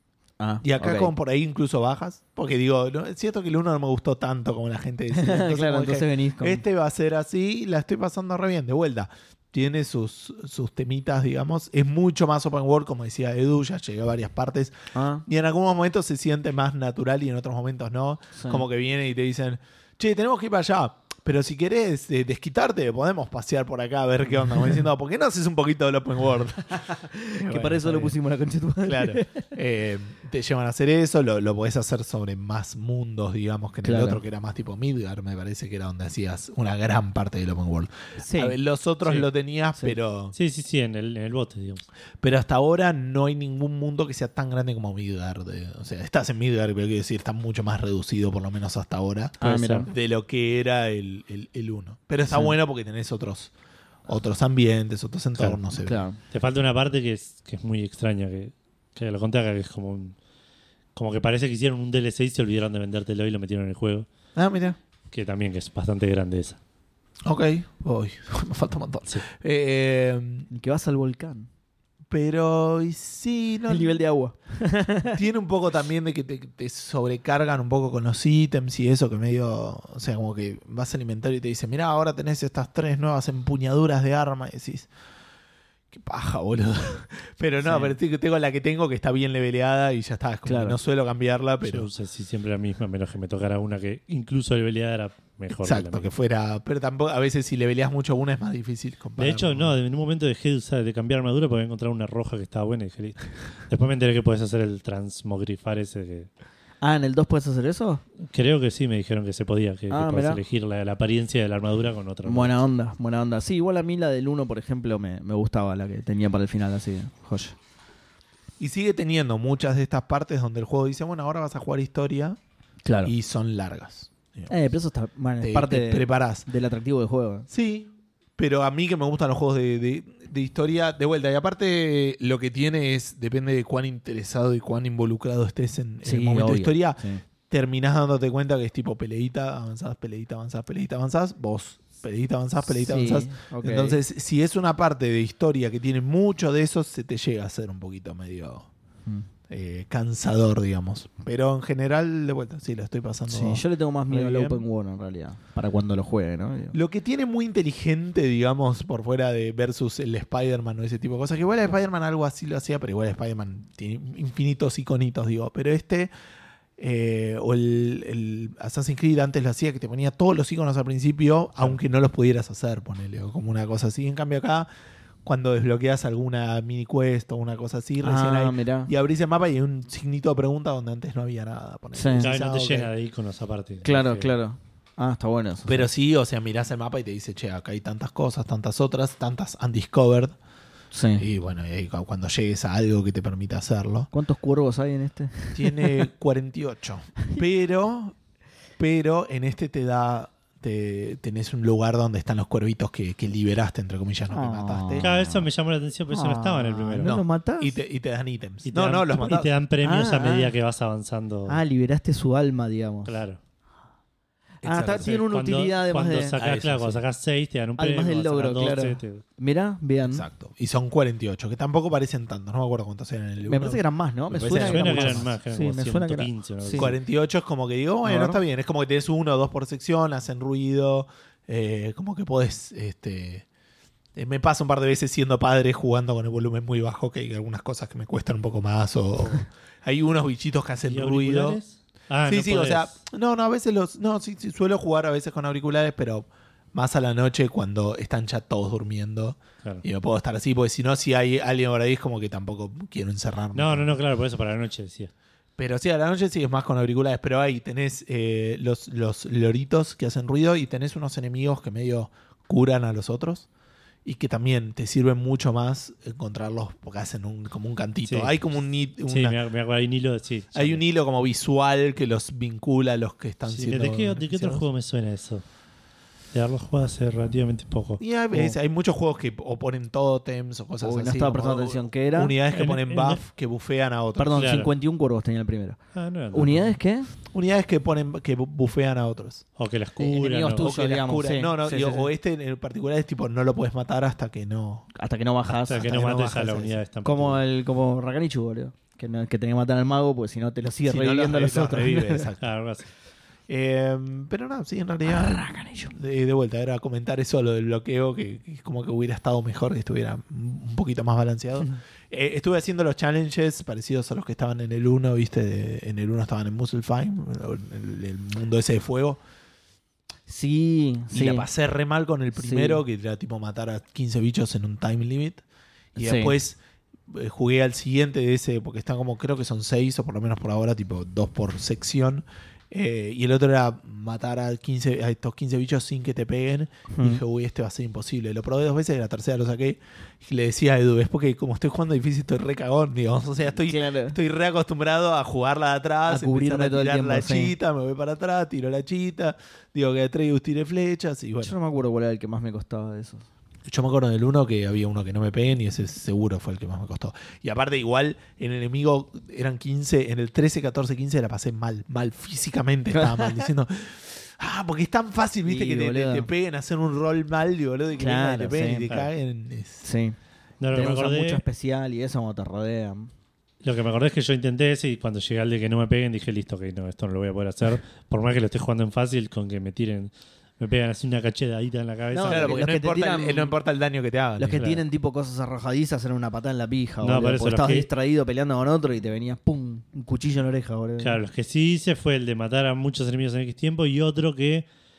Ah, Y acá ok. con por ahí incluso bajas. Porque digo, no, es cierto que el 1 no me gustó tanto como la gente decía. Entonces, claro, como dije, entonces venís con... Este va a ser así, la estoy pasando re bien, de vuelta. Tiene sus, sus temitas, digamos. Es mucho más open world, como decía Edu, ya llegué a varias partes. Ah, Y en algunos momentos se siente más natural y en otros momentos no. Sí. Como que viene y te dicen, che, tenemos que ir para allá. Pero si querés eh, desquitarte, podemos pasear por acá a ver qué onda. Como diciendo, ¿por qué no haces un poquito del open world? que para eso lo pusimos la concha de tu madre. Claro. Eh, te llevan a hacer eso, lo, lo podés hacer sobre más mundos, digamos, que en Claro. el otro, que era más tipo Midgar, me parece que era donde hacías una gran parte del Open World. Sí. A ver, los otros Sí. lo tenías, Sí. pero, Sí, sí, sí, en el, en el bote, digamos. pero hasta ahora no hay ningún mundo que sea tan grande como Midgar. de- o sea, estás en Midgar, pero quiero decir, está mucho más reducido, por lo menos hasta ahora, Ah, Puede mira. ser. de lo que era el, el, el uno. Pero está Sí. bueno porque tenés otros, otros ambientes, otros entornos. se ve. Claro. Te falta una parte que es, que es muy extraña, que, que lo conté acá, que es como un- Como que parece que hicieron un DLC y se olvidaron de vendértelo y lo metieron en el juego. Ah, mira. Que también que es bastante grande esa. Ok, voy. Me falta un montón. Sí. Eh, El que vas al volcán. Pero y sí, no, El nivel de agua. tiene un poco también de que te, te sobrecargan un poco con los ítems y eso, que medio, o sea, como que vas al inventario y te dicen, mirá, ahora tenés estas tres nuevas empuñaduras de arma y decís, Qué paja, boludo. Pero no, Sí. pero tengo- tengo la que tengo que está bien leveleada y ya está. Es como Claro. que no suelo cambiarla, Pero Ah, pero. usé sí, siempre la misma, menos que me tocara una que incluso de habilidad era mejor. que la Exacto, que mía. fuera. Pero tampoco, a veces si leveleas mucho una es más difícil comparar. De hecho, con- no, en un momento dejé de, usar- de cambiar armadura porque había encontrado una roja que estaba buena y dije, "Listo". Después me enteré que podés hacer el transmogrifar ese que... Ah, ¿en el 2 puedes hacer eso? Creo que sí, me dijeron que se podía, que, que Ah, podés mirá. elegir la, la apariencia de la armadura con otra. armadura. Buena onda, buena onda. Sí, igual a mí la del 1, por ejemplo, me, me gustaba la que tenía para el final, así, joya. Y sigue teniendo muchas de estas partes donde el juego dice, bueno, ahora vas a jugar historia Claro. y son largas. Eh, pero eso está, bueno, es Te, parte te de- preparás. del atractivo del juego. Sí, pero a mí que me gustan los juegos de, de- de historia, de vuelta. Y aparte, lo que tiene es, depende de cuán interesado y cuán involucrado estés en, en Sí, el momento obvio. de historia, Sí. terminás dándote cuenta que es tipo peleita, avanzás, peleita, avanzás, peleita, avanzás, vos, peleita, avanzás, peleita, Sí, avanzás. ok. Entonces, si es una parte de historia que tiene mucho de eso, se te llega a ser un poquito medio Mm. eh, cansador, digamos. Pero en general, de vuelta, sí, lo estoy pasando. Sí, yo le tengo más miedo Muy al bien. Open World en realidad. Para cuando lo juegue, ¿no? Digo. Lo que tiene muy inteligente, digamos, por fuera de versus el Spider-Man o ese tipo de cosas, que igual el Spider-Man algo así lo hacía, pero igual el Spider-Man tiene infinitos iconitos, digo, pero este, eh, o el, el Assassin's Creed antes lo hacía, que te ponía todos los iconos al principio, aunque no los pudieras hacer, ponele, o como una cosa así. En cambio acá, cuando desbloqueas alguna mini quest o una cosa así, recién ah, ahí... mirá. Y abrís el mapa y hay un signito de pregunta donde antes no había nada. ponele. Sí. Decís, Claro, no ah, te ok. llena de iconos aparte. Claro, Porque- claro. Ah, está bueno eso. Pero sí, o sea, mirás el mapa y te dice, che, acá hay tantas cosas, tantas otras, tantas undiscovered. Sí. Y bueno, y ahí cu- cuando llegues a algo que te permita hacerlo. ¿Cuántos cuervos hay en este? Tiene 48. Pero, pero en este te da, te, tenés un lugar donde están los cuervitos que, que liberaste, entre comillas, no que Ah. mataste. Claro, eso me llamó la atención, pero eso no estaba en el Ah, primero. ¿No, No. los matás? Y te, y te dan ítems. Y te no, dan- no, los Y matás. te dan premios Ah, a medida ah. que vas avanzando. Ah, liberaste su alma, digamos. claro. Ah, está, Exacto. tiene una Cuando- utilidad además cuando de. Sacás, Ah, eso, sí. claro, cuando sacás 6 te dan un premio. Además del cuando logro, sacás claro. 12 te- Mirá, bien. Exacto. Y son 48, que tampoco parecen tantos. No me acuerdo cuántos eran en el Me uno. parece que eran más, ¿no? Me, Me suena, parece Suena que mucho eran más, que eran Sí, como me suena que era- 115 o algo sí. así. 48 es como que digo, A bueno, ver. está bien. Es como que tenés uno o dos por sección, hacen ruido. eh, como que podés. Este, eh, me pasa un par de veces siendo padre jugando con el volumen muy bajo, que hay algunas cosas que me cuestan un poco más. O hay unos bichitos que hacen ¿Y ruido. auriculares? Ah, sí, no sí, o podés. sea, no, no, a veces los. No, sí, sí, suelo jugar a veces con auriculares, pero más a la noche cuando están ya todos durmiendo. Claro. Y no puedo estar así, porque si no, si hay alguien por ahí, es como que tampoco quiero encerrarme. No, no, no, claro, por eso para la noche decía. Pero sí, a la noche sigues más con auriculares, pero ahí tenés eh, los, los loritos que hacen ruido y tenés unos enemigos que medio curan a los otros y que también te sirven mucho más eh, encontrarlos porque hacen un, como un cantito. Sí. Hay como un, ni- Sí, una- me ac- me acuerdo, hay un hilo, sí. ya hay me- un hilo como visual que los vincula a los que están sí, siendo ¿De qué, de qué otro beneficiados. juego me suena eso? De haberlo jugado hace relativamente poco. Y hay, Oh. veces- hay muchos juegos que o ponen totems o cosas Uy, así. no estaba como prestando u- atención. ¿Qué era? Unidades que En- ponen en- buff que bufean a otros. Perdón, Claro. 51 cuervos tenía el primero. Ah, no era tanto. ¿Unidades qué? Unidades que ponen que bu- bufean a otros. O que las curan. Enemigos o- O tuyos, que las digamos. cura. sí. no, no, Sí, y sí, o- sí. o este en particular es tipo, no lo puedes matar hasta que no. Hasta que no O bajás. sea, que hasta no que no mates a bajas la ese. unidad esta. Como el como Rakanichu, boludo. Que, no, que tenés que matar al mago, pues si no te lo sigue Si no, reviviendo a lo- los lo otros. revive, exacto. Ah, algo así. Eh, pero no, sí, en realidad. Rakanichu. De, de vuelta, era comentar eso, lo del bloqueo, que, que es como que hubiera estado mejor que estuviera un poquito más balanceado. Eh, estuve haciendo los challenges parecidos a los que estaban en el 1, ¿viste? De- en el 1 estaban en Muselfheim, el, el mundo ese de fuego. Sí, sí. Y la pasé re mal con el Sí. primero, que era tipo matar a 15 bichos en un time limit. Y Sí. después eh, jugué al siguiente de ese, porque están como, creo que son 6 o por lo menos por ahora, tipo 2 por sección. Eh, y el otro era matar a, 15, a estos 15 bichos sin que te peguen. Y Mm. dije, uy, este va a ser imposible. Lo probé dos veces y la tercera lo saqué. Y le decía a Edu, es porque como estoy jugando difícil, estoy re cagón, digamos. O sea, estoy, Claro. Estoy reacostumbrado a jugarla de atrás, A cubrirme empezar todo el tirar tiempo, la sí. chita, me voy para atrás, tiro la chita, digo que Atreus tire flechas y Yo bueno. no me acuerdo cuál era el que más me costaba de esos. Yo me acuerdo del uno que había uno que no me peguen y ese seguro fue el que más me costó. Y aparte igual en el enemigo eran 15, en el 13, 14, 15 la pasé mal, mal físicamente estaba mal, diciendo... Ah, porque es tan fácil, viste, Sí, que te, te- boludo. te peguen, hacer un roll mal, y boludo, y que vengan y Claro, te peguen sí. y te Claro. caen. Es- Sí. No, lo que, me Tenemos a acordé, mucho especial y eso cuando te rodean. lo que me acordé es que yo intenté ese y cuando llegué al de que no me peguen dije, listo, que no, esto no lo voy a poder hacer. Por más que lo esté jugando en fácil, con que me tiren Me pegan así una cachedadita en la cabeza. No, claro, los porque no que te importa, el, eh, tiran- no importa el daño que te hagan. Los que Claro. tienen tipo cosas arrojadizas eran una patada en la pija, No, boludo. por eso porque los estabas que- distraído peleando con otro y te venías, pum, un cuchillo en la oreja, boludo. Claro, los que sí hice fue el de matar a muchos enemigos en X tiempo y otro que